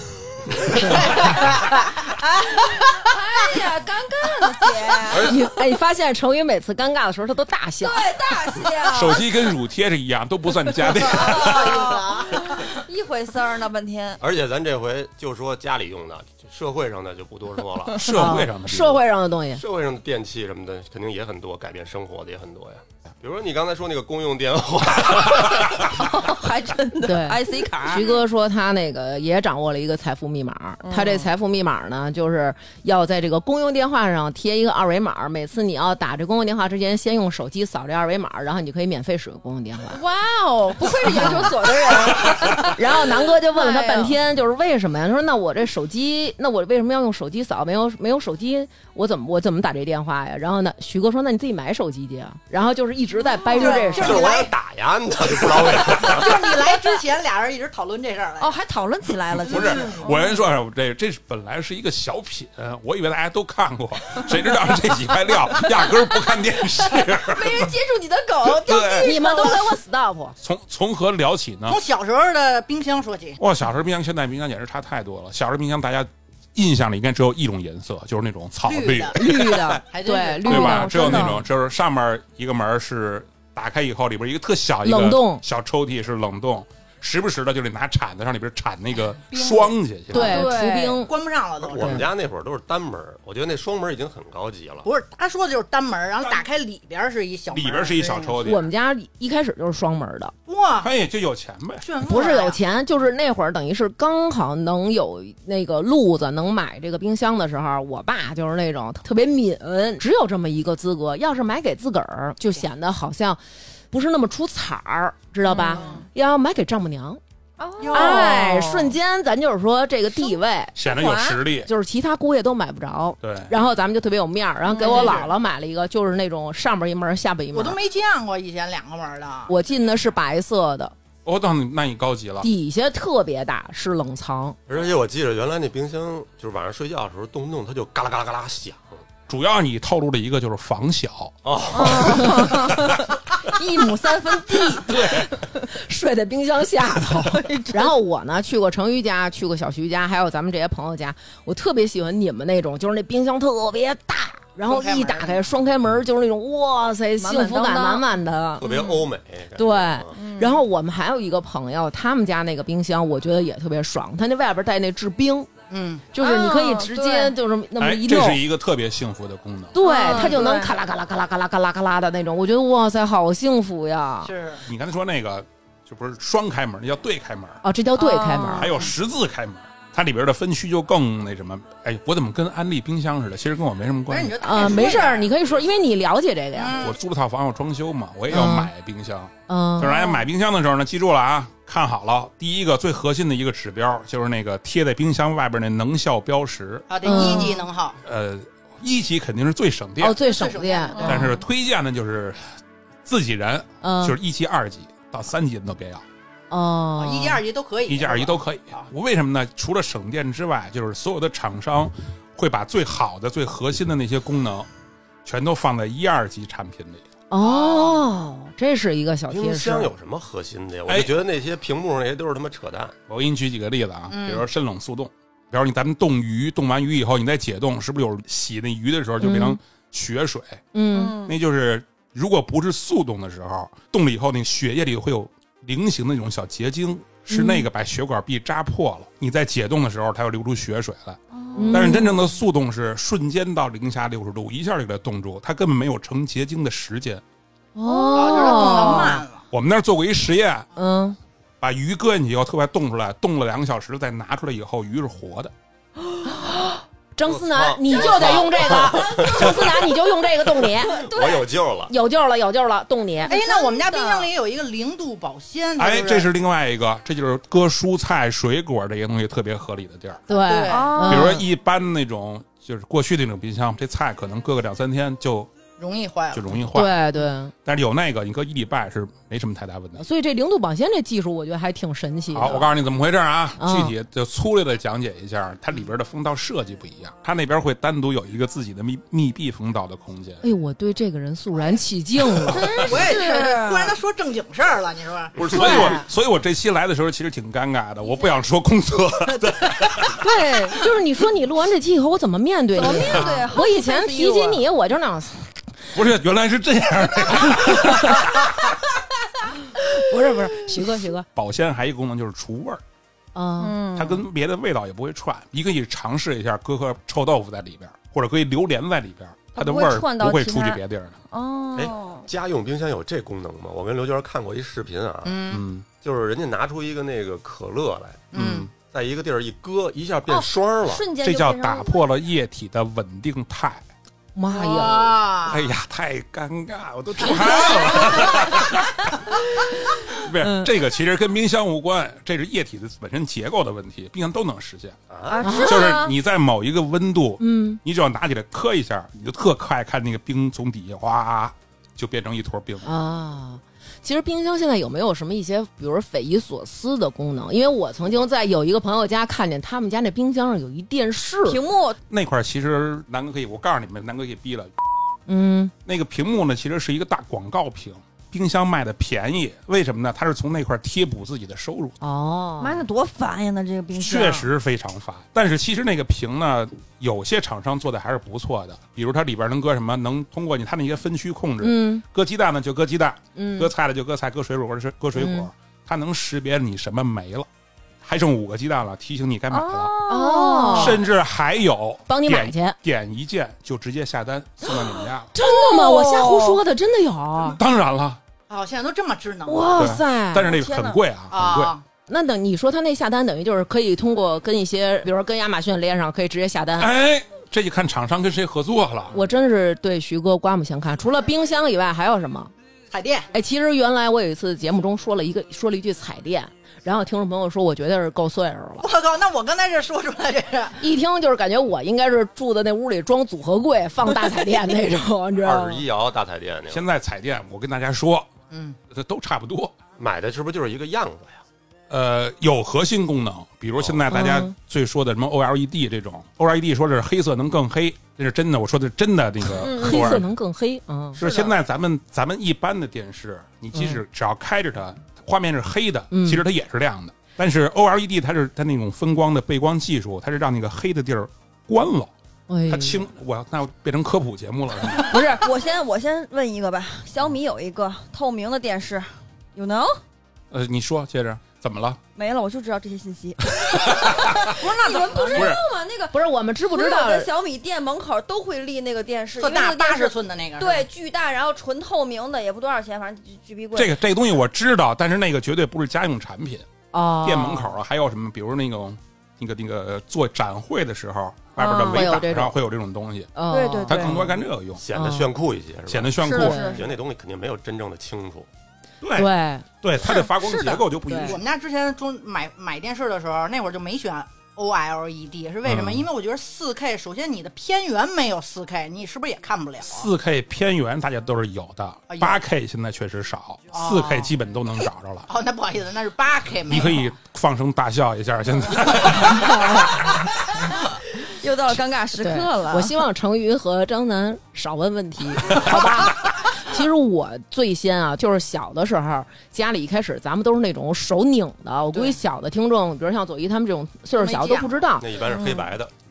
哎呀，尴尬了，姐，你哎，你发现成宇每次尴尬的时候，他都大笑。对大 笑，手机跟乳贴是一样，都不算家 电。。啊哦一回丝儿呢，半天。而且咱这回就说家里用的，社会上的就不多说了 社会上的啊社会上的东西，社会上的电器什么的肯定也很多，改变生活的也很多呀。比如说你刚才说那个公用电话，还真的对 IC 卡徐哥说他那个也掌握了一个财富密码，嗯他这财富密码呢，就是要在这个公用电话上贴一个二维码，每次你要打这公用电话之前，先用手机扫这二维码，然后你就可以免费使用公用电话。哇哦，不愧是研究所的 人，然后南哥就问了他半天，就是为什么呀？他说：“那我这手机，那我为什么要用手机扫？没有没有手机，我怎么我怎么打这电话呀？”然后呢，徐哥说：“那你自己买手机去啊。”然后就是一直在掰扯这事 就 儿。是我想打压你，就不知道为什么。就是你来之前，俩人一直讨论这事 儿来着啊哦，。还讨论起来了，不是，我跟你说，我这这是本来是一个小品，我以为大家都看过，谁知道这几块料压根儿不看电视。没人接住你的狗，掉地对，你们都给我 stop！从从何聊起呢？从小时候的冰箱说起，哇，小时候冰箱现在冰箱简直差太多了。小时候冰箱大家印象里应该只有一种颜色，就是那种草绿绿，的绿的，还真对是绿对吧？的，只有真那的种，就是上面一个门是打开以后，里边一个特小一冷个冻。小抽屉是冷冻，时不时的就得拿铲子上里边铲那个霜去。现在对，对除冰。关不上了都 我是。们家那会儿都是单门儿，我觉得那双门儿已经很高级了。不是，他说的就是单门儿，然后打开里边儿是一小门儿，里边是一小抽我屉。们家一开始就是双门的，哇，哎，就有钱呗。炫富啊不是有钱，就是那会儿等于是刚好能有那个路子能买这个冰箱的时候，我爸就是那种特别敏，只有这么一个资格。要是买给自个儿，嗯就显得好像不是那么出彩儿，知道吧？要买给丈母娘，啊哟哎，瞬间咱就是说这个地位显得有实力。就是其他姑爷都买不着。对，然后咱们就特别有面儿，然后给我嗯姥姥买了一个，就是那种上边一门儿下边一门我儿都。没见过以前两个门的。我进的是白色的，我操，哦你那你高级了。底下特别大，是冷藏。而且我记得原来那冰箱，就是晚上睡觉的时候，动不动它就嘎啦嘎啦嘎啦响。主要你透露的一个就是房小，哦一亩三分地， 睡在冰箱下头。 然后我呢，去过成瑜家，去过小徐家，还有咱们这些朋友家，我特别喜欢你们那种，就是那冰箱特别大，然后一打开双开门就是那种哇塞，满幸满福感当当满满的。特别欧美。感觉对嗯然后我们还有一个朋友，他们家那个冰箱我觉得也特别爽，他那外边带那制冰，嗯，就是你可以哦直接就是那么哎一，这弄。是一个特别幸福的功能。对，嗯它就能对咔啦咔啦咔啦咔啦咔啦咔啦的那种，我觉得哇塞，好幸福呀！是你刚才说那个就不是双开门，那叫对开门，啊，这叫对开门，哦还有十字开门，它里边的分区就更那什么。哎，我怎么跟安利冰箱似的？其实跟我没什么不是关哎你系。就打开啊，睡没事儿，呗你可以说，因为你了解这个呀，我嗯，租了套房，我装修嘛，我也要嗯买冰箱。嗯，就是哎，买冰箱的时候呢，记住了啊，看好了，第一个最核心的一个指标就是那个贴在冰箱外边那能效标识。啊，得一嗯级能耗，呃，一级肯定是最省电，哦，最省最省电电，嗯但是推荐的就是自己人，嗯，就是一级、二级到三级的都别要，哦，一级二级都可以，一级、二级都可以啊。我为什么呢？除了省电之外，就是所有的厂商会把最好的、最核心的那些功能，全都放在一二级产品里。哦，这是一个小贴冰士箱，有什么核心的呀？我哎就觉得那些屏幕上那些都是他妈扯淡。我给你举几个例子啊，嗯比如说深冷速冻，比如说你咱们冻鱼，冻完鱼以后你再解冻，是不是有洗那鱼的时候就变成嗯血水？嗯，嗯，那就是如果不是速冻的时候，冻了以后那个血液里会有菱形的那种小结晶。是嗯那个把血管壁扎破了，你在解冻的时候它又流出血水来。嗯但是真正的速冻是瞬间到零下六十度，一下就给它冻住，它根本没有成结晶的时间。哦，就是动得慢哦，了，我们那儿做过一实验，嗯，把鱼搁进去以后特快冻出来，冻了两个小时再拿出来以后，鱼是活的。张思楠哦我，操你就得用这 个，张思楠，你就用这个冻你，我有救了。有救了，有救了，冻你，哎，那我们家冰箱里有一个零度保嗯鲜，它哎，就这是另外一个，这就是搁蔬菜、水果这些东西特别合理的地儿。对，对哦嗯比如说一般那种就是过去那种冰箱，这菜可能搁个两三天就容易坏就了，容易坏，对对，但是有那个你搁一礼拜是没什么太大问题。所以这零度保鲜这技术，我觉得还挺神奇的。好，我告诉你怎么回事啊，具嗯体就粗略的讲解一下，它里边的风道设计不一样，它那边会单独有一个自己的密密闭风道的空间。嗯哎呦，我对这个人肃然起敬了。我也是，突然他说正经事儿了，你说不是，所以我所以我这期来的时候其实挺尴尬的，我不想说工作，嗯对，就是你说你录完这期以后，我怎么面对你？怎么面对好 我以前提起 你，我就那种，不是原来是这样的。不是不是，徐哥徐哥，保鲜还有一个功能就是除味儿，嗯，嗯，它跟别的味道也不会串。你可以尝试一下，搁个臭豆腐在里边儿，或者搁一榴莲在里边儿，它的味儿它不会串到不会其出去他别地儿的。哎哦，家用冰箱有这功能吗？我跟刘娟看过一视频啊，嗯嗯就是人家拿出一个那个可乐来，嗯，在一个地儿一搁，一下变霜了。瞬间这就叫变成打破了液体的稳定态。妈呀！啊哇哎呀，太尴尬，我都出汗了。 不是，嗯这个其实跟冰箱无关，这是液体的本身结构的问题，冰箱都能实现。啊，就就是你在某一个温度，嗯，你只要拿起来磕一下，你就特快看那个冰从底下哗就变成一坨冰。啊。其实冰箱现在有没有什么一些，比如说匪夷所思的功能？因为我曾经在有一个朋友家看见他们家那冰箱上有一电视，屏幕哦那块儿其实南哥可以，我告诉你们，南哥可以逼了。嗯，那个屏幕呢，其实是一个大广告屏。冰箱卖的便宜，为什么呢？它是从那块儿贴补自己的收入，哦，妈，那多烦呀！那这个冰箱啊确，实非常烦。但是其实那个屏呢，有些厂商做的还是不错的，比如它里边能搁什么，能通过你它那些分区控制，嗯搁鸡蛋呢就搁鸡蛋，嗯搁，菜的就搁菜，搁水果就搁水果，嗯它能识别你什么没了，还剩五个鸡蛋了，提醒你该买了，哦甚至还有帮你买去，嗯点一键就直接下单送到你们家了。真的吗？哦我瞎胡说的，真的有。当然了，哦，现在都这么智能了哇塞！但是那个天哪很贵啊，很贵。啊，那等你说他那下单，等于就是可以通过跟一些，比如说跟亚马逊连上，可以直接下单。哎，这就嗯看厂商跟谁合作了。我真是对徐哥刮目相看。除了冰箱以外，还有什么？彩电，哎，其实原来我有一次节目中说了一个说了一句彩电，然后听众朋友说我觉得是够岁数 了，我靠，那我刚才这说出来这是一听就是感觉我应该是住的那屋里装组合柜放大彩电那种，你知道二吗十？一摇大彩电那个，现在彩电，我跟大家说，嗯，这都差不多。买的是不是就是一个样子呀？呃，有核心功能，比如现在大家嗯最说的什么 OLED 这种，OLED 说是黑色能更黑，这是真的，我说的是真的那个嗯黑色 OLED 能更黑，嗯，就是现在咱们咱们一般的电视，你即使只要开着它，画面是黑的，嗯其实它也是亮的。但是 OLED 它是它那种分光的背光技术，它是让那个黑的地儿关了，哎它清。我那我变成科普节目了，是吗不是，我先我先问一个吧，小米有一个透明的电视，you know。呃，你说接着怎么了？没了，我就知道这些信息。 不是那你怎们么不知不道是吗？那个不是我们知不知所有道？的小米店门口都会立那个电视，特因为那大个电八视十寸的那个，对，巨大，然后纯透明的，也不多少钱，反正巨巨逼贵。这个这个东西我知道，但是那个绝对不是家用产品。哦，店门口啊，还有什么，比如那种那个那个做展会的时候，外边的哦会围有挡这种上会有这种东西，哦，对对它对更多干这个用，显得炫酷一些，是吧？显得炫酷是。的，我觉得那东西肯定没有真正的清楚。对对，对，它的发光是的结构就不允对许我。们家之前中买买电视的时候，那会儿就没选 OLED，是为什么？嗯因为我觉得四 K，首先你的偏圆没有四 K，你是不是也看不了？啊四 K 偏远大家都是有的哎，呦八 K 现在确实少，哦四 K 基本都能找着了。哦，那不好意思，那是八 K 没你有。可以放声大笑一下，现在又到了尴尬时刻对了。我希望成瑜和张楠少问问题，好吧？其实我最先啊，就是小的时候，家里一开始咱们都是那种手拧的。我估计对小的听众，比如像左一他们这种岁数小没都见不知道，那一般是黑白的，